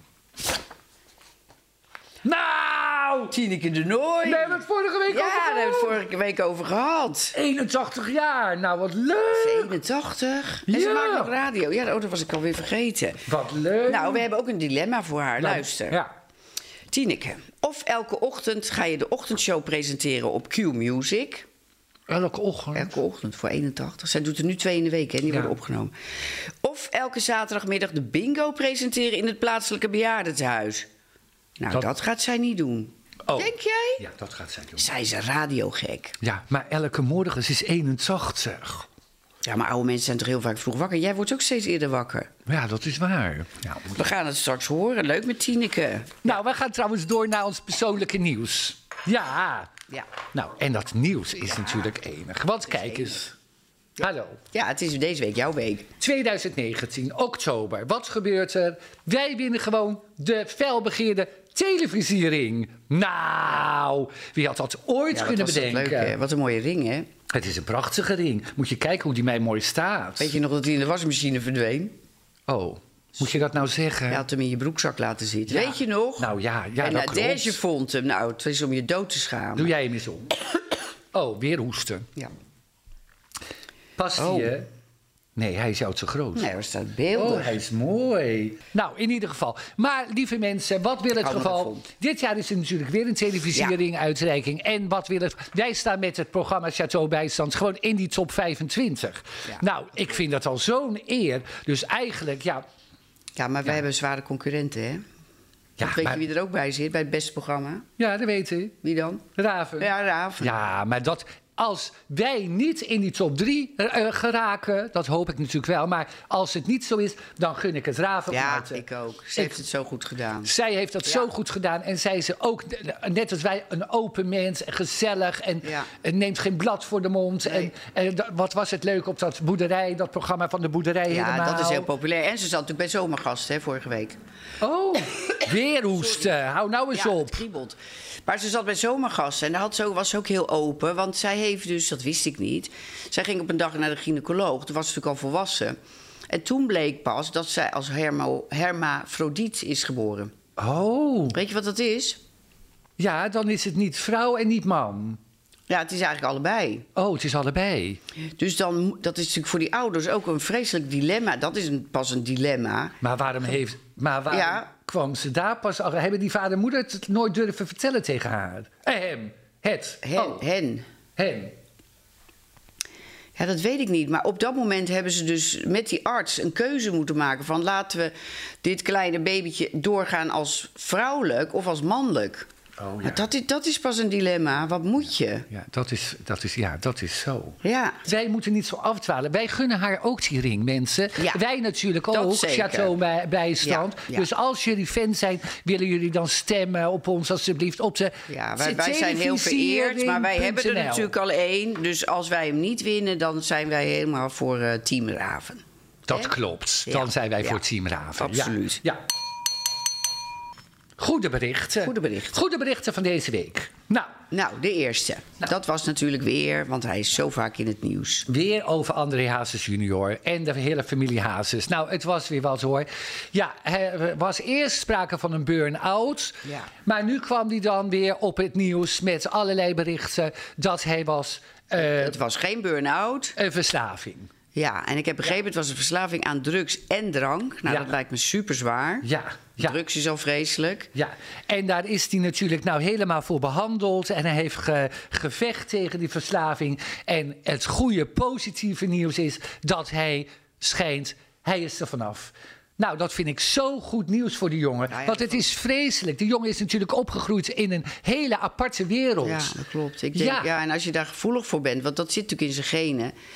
Nou, Tineke de Nooi. Daar hebben we het vorige week ja, over daar hebben we het gehad. vorige week over gehad. 81 jaar. Nou, wat leuk. 81. En ze Ja. maakt nog radio. Ja, oh, dat was ik alweer vergeten. Wat leuk. Nou, we hebben ook een dilemma voor haar. Nou, Luister. Ja. Tineke, of elke ochtend ga je de ochtendshow presenteren op Q Music. Elke ochtend. Elke ochtend voor 81. Zij doet er nu twee in de week en die Ja. worden opgenomen. Of elke zaterdagmiddag de bingo presenteren in het plaatselijke bejaardentehuis. Nou, Dat- dat, gaat zij niet doen. Oh. Denk jij? Ja, dat gaat zij doen. Zij is een radiogek. Ja, maar elke morgen ze is 81. Ja, maar oude mensen zijn toch heel vaak vroeg wakker. Jij wordt ook steeds eerder wakker. Ja, dat is waar. Ja. We gaan het straks horen. Leuk met Tineke. Nou, wij gaan trouwens door naar ons persoonlijke nieuws. Ja. Ja. Nou, en dat nieuws is natuurlijk enig. Want kijk eens. Hallo. Ja, het is deze week jouw week. 2019, oktober. Wat gebeurt er? Wij winnen gewoon de felbegeerde televisiering. Nou, wie had dat ooit Ja, wat kunnen was dat bedenken? Leuk, hè? Wat een mooie ring, hè? het is een prachtige ring. Moet je kijken hoe die mij mooi staat. Weet je nog dat hij in de wasmachine verdween? Oh, moet je dat nou zeggen? Je had hem in je broekzak laten zitten. Ja. Weet je nog? Nou ja, ja en dat Nadege klopt. vond hem. Nou, het is om je dood te schamen. Doe jij hem eens om. Oh, weer hoesten. Ja. Past Oh. hij, hè? Nee, hij is jou te groot. Nee, er staat beelden. Oh, hij is mooi. Nou, in ieder geval. Maar lieve mensen, wat wil het hou me geval? ervan. Dit jaar is er natuurlijk weer een televisiering, uitreiking. En wat wil het? Wij staan met het programma Chateau Bijstand gewoon in die top 25. Ja. Nou, ik vind dat al zo'n eer. Dus eigenlijk, ja. Ja, maar wij hebben zware concurrenten, hè? Ja, weet maar- je wie er ook bij zit, bij het beste programma? ja dat weet ik. Wie dan? Raven. Ja, Raaf. Ja, maar dat. Als wij niet in die top 3 geraken, dat hoop ik natuurlijk wel. Maar als het niet zo is, dan gun ik het Raven. eh, van Ja, harte. ik ook. Ze heeft het zo goed gedaan. Zij heeft dat zo goed gedaan. En zij is ook, net als wij, een open mens. En gezellig. En, Ja. en neemt geen blad voor de mond. Nee. En, en da- wat was het leuk op dat boerderij, dat programma van de boerderij Ja, helemaal. dat is heel populair. En ze zat natuurlijk bij Zomergast, hè, vorige week. Oh, weer hoesten. Hou nou eens ja, op. het kriebelt. Maar ze zat bij Zomergast en daar had ze, was ze ook heel open. Want zij heeft dus, dat wist ik niet... Zij ging op een dag naar de gynaecoloog. Toen was ze natuurlijk al volwassen. En toen bleek pas dat zij als hermo, hermafrodiet is geboren. Oh, Weet je wat dat is? ja, dan is het niet vrouw en niet man. Ja, het is eigenlijk allebei. Oh, het is allebei. Dus dan, mo- dat is natuurlijk voor die ouders ook een vreselijk dilemma. Dat is een, pas een dilemma. Maar waarom, heeft, maar waarom Ja. kwam ze daar pas... al- Hebben die vader en moeder het nooit durven vertellen tegen haar? Eh, hem. Het. Hen, Oh, hen. hem. Ja, dat weet ik niet. Maar op dat moment hebben ze dus met die arts een keuze moeten maken... van laten we dit kleine babytje doorgaan als vrouwelijk of als mannelijk. Oh, ja. Maar dat is, dat is pas een dilemma. Wat moet je? Ja, dat is, dat is, ja, dat is zo. Ja. Wij moeten niet zo afdwalen. Wij gunnen haar ook die ring, mensen. Ja, Wij natuurlijk dat ook, zeker. Chateau bij- Bijstand. Ja, ja. Dus als jullie fan zijn, willen jullie dan stemmen op ons alsjeblieft. Op de Ja, wij, wij zijn heel vereerd, maar wij hebben er natuurlijk al één. Dus als wij hem niet winnen, dan zijn wij helemaal voor eh, Team Raven. Dat Hè? klopt. Ja. Dan zijn wij Ja. voor Team Raven. Ja. Absoluut. Ja. Goede berichten. Goede berichten. Goede berichten van deze week. Nou, Nou, de eerste. Nou. Dat was natuurlijk weer, want hij is zo vaak in het nieuws. Weer over André Hazes junior en de hele familie Hazes. Nou, het was weer wat hoor. Ja, er was eerst sprake van een burn-out. Ja. Maar nu kwam hij dan weer op het nieuws met allerlei berichten... dat hij was eh, Het was geen burn-out. een verslaving. Ja, en ik heb begrepen, het was een verslaving aan drugs en drank. Nou, Ja. dat lijkt me super zwaar. Ja, ja. Drugs is al vreselijk. Ja, en daar is hij natuurlijk nou helemaal voor behandeld. En hij heeft ge- gevecht tegen die verslaving. En het goede, positieve nieuws is dat hij schijnt, hij is er vanaf. Nou, dat vind ik zo goed nieuws voor die jongen. Ja, ja, want dat het is vreselijk. Die jongen is natuurlijk opgegroeid in een hele aparte wereld. Ja, dat klopt. Ik denk, Ja. ja. en als je daar gevoelig voor bent, want dat zit natuurlijk in zijn genen...